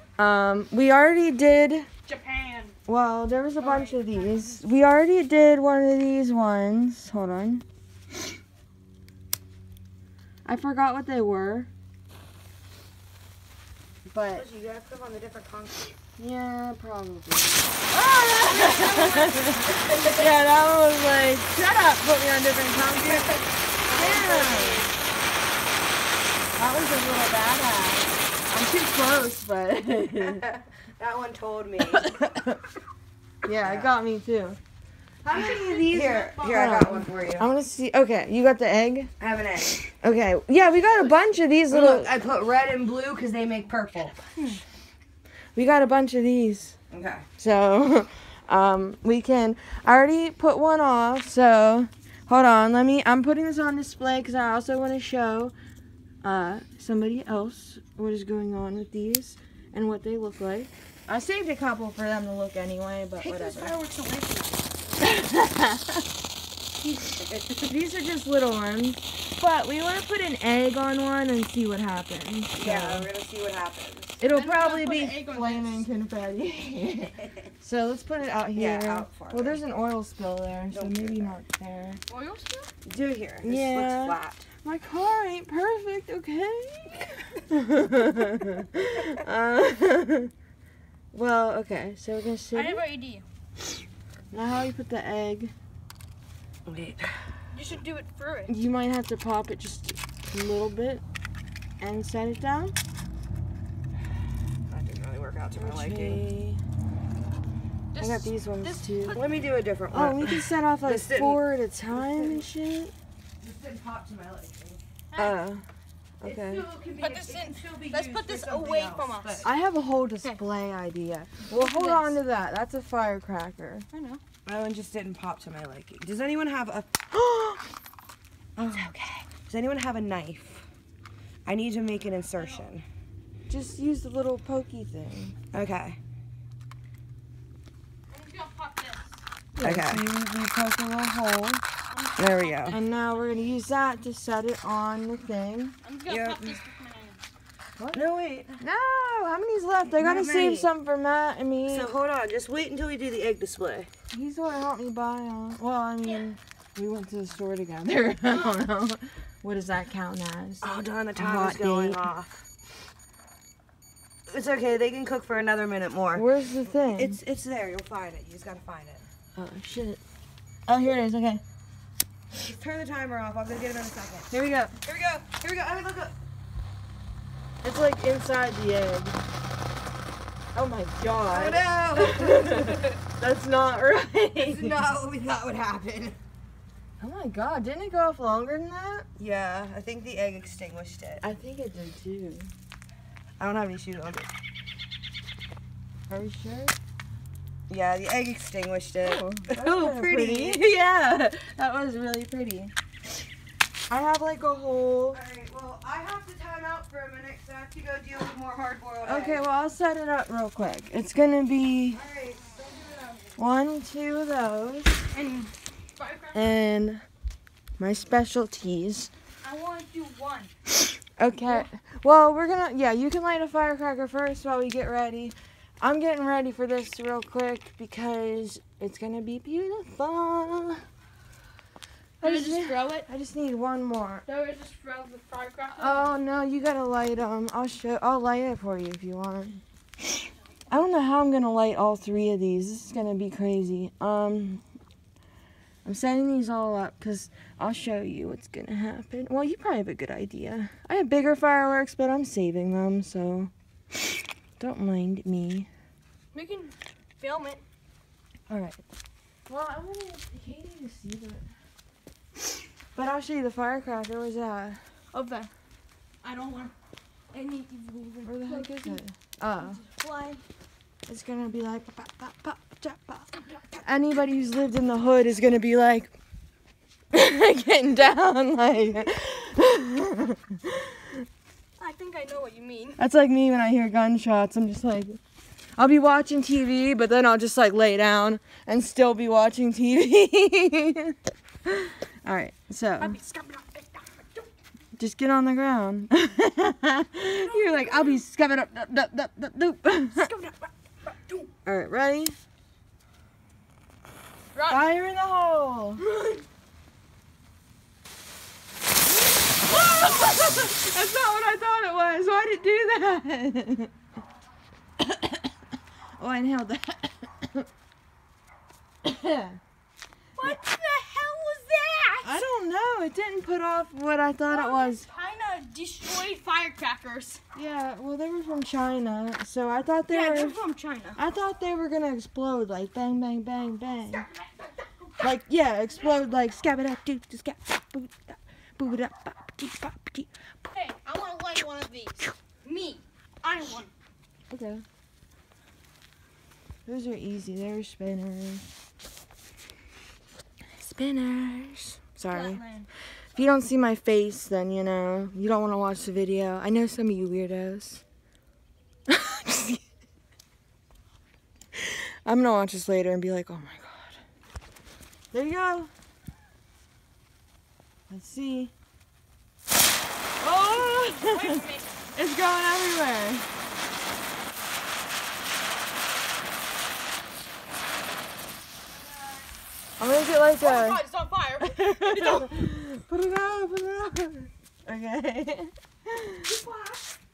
um, we already did. Japan. Well, there was a bunch of these. We already did one of these ones. Hold on. I forgot what they were. But You gotta put on the different concrete. Yeah, probably. yeah, that was like, shut up, put me on different concrete. Yeah. That was a little badass. I'm too close, but that one told me. yeah, it got me too. How many of these? Here, here, I got one for you. I want to see. Okay, you got the egg. I have an egg. Okay, yeah, we got a bunch of these little. Look, I put red and blue because they make purple. Hmm. We got a bunch of these. Okay. So, um, we can. I already put one off. So, hold on. Let me. I'm putting this on display because I also want to show, uh, somebody else what is going on with these and what they look like. I saved a couple for them to look anyway, but Take those whatever. fireworks away from These are just little ones, but we want to put an egg on one and see what happens. So, Yeah, we're gonna see what happens. It'll Then we're probably be an flaming confetti. so let's put it out here. Yeah, out farther. well, there's an oil spill there, so Don't do maybe that. not there. Oil spill? Do it here. This Yeah. looks flat. My car ain't perfect, okay? uh, well, okay, so we're gonna see. I sit. have an idea. Now, how you put the egg? Wait. You should do it through it. You might have to pop it just a little bit and set it down. That didn't really work out to my liking. Okay. I got these ones this- too. Let me do a different Oh, one. we can set off like four at a time and shit. This didn't pop to my liking. Uh, okay. Put this in. Let's put this away from us. I have a whole display idea. Well, hold on to that. That's a firecracker. I know. My one just didn't pop to my liking. Does anyone have a? It's okay. Does anyone have a knife? I need to make an insertion. Just use the little pokey thing. Okay. I'm gonna pop this. Yeah, Okay. So you, you poke a little hole, There we go. and now we're gonna use that to set it on the thing. I'm just gonna Yep. pop this with my hand. No wait. No, how many's left? I gotta save many. some for Matt and me. So hold on. Just wait until we do the egg display. He's going to help me buy them. Well, I mean, we went to the store together. I don't know. What does that count as? Oh darn, the hot timer's going off. It's okay. They can cook for another minute more. Where's the thing? It's it's there. You'll find it. You just gotta find it. oh shit. Oh, here it is. Okay, Just turn the timer off. I'm gonna get it in a second. here we go. Here we go. Here we go. I mean, look up. It's like inside the egg. Oh my Oh god. no! That's not right. It's not what we thought would happen. Oh my god, didn't it go off longer than that? Yeah, I think the egg extinguished it. I think it did too. I don't have any shoes on. Are you sure? Yeah, the egg extinguished it. Oh, Oh, kinda pretty. yeah, that was really pretty. I have like a whole. Alright, well, I have to time out for a minute because I have to go deal with more hard boiled eggs. Okay, well, I'll set it up real quick. It's gonna be Alright, don't do it one, two of those, And and my specialties. I want to do one. Okay. Well, we're gonna. Yeah, you can light a firecracker first while we get ready. I'm getting ready for this real quick because it's gonna be beautiful. I Should I just, just throw it? I just need one more. I just throw the firecracker? Oh no, you gotta light them. I'll show. I'll light it for you if you want. I don't know how I'm gonna light all three of these. This is gonna be crazy. Um, I'm setting these all up because I'll show you what's gonna happen. Well, you probably have a good idea. I have bigger fireworks, but I'm saving them, so don't mind me. We can film it. All right. Well, I'm gonna hate to see that. But I'll show you the firecracker. Where's that? Over there. I don't want any evil Where the heck is it? Oh. fly. It's gonna be like pop, pop, pop. Anybody who's lived in the hood is gonna be like getting down like I think I know what you mean. that's like me when I hear gunshots. I'm just like I'll be watching TV, but then I'll just like lay down and still be watching TV. All right, so just get on the ground. You're like, I'll be scuffing up, doop. All right, ready? Run. Fire in the hole. That's not what I thought it was. Why did it do that? oh, I inhaled that. What the hell was that? I don't know. It didn't put off what I thought it was. Of destroyed firecrackers. Yeah, well, they were from China, so I thought they Yeah, were. they're from China. I thought they were gonna explode like bang, bang, bang, bang. Like yeah, explode like scab it up, doo, doo, scab, boot, boot up, bop, dee, bop, dee. Hey, I want to light one of these. Me. I want. Okay. Those are easy. They're spinners. Spinners. Sorry. If you don't see my face, then you know you don't want to watch the video. I know some of you weirdos. I'm gonna watch this later and be like, oh my god. There you go. Let's see. Oh! Wait a minute. it's going everywhere. I'm going to it like Oh a. put it on, put it on. Okay.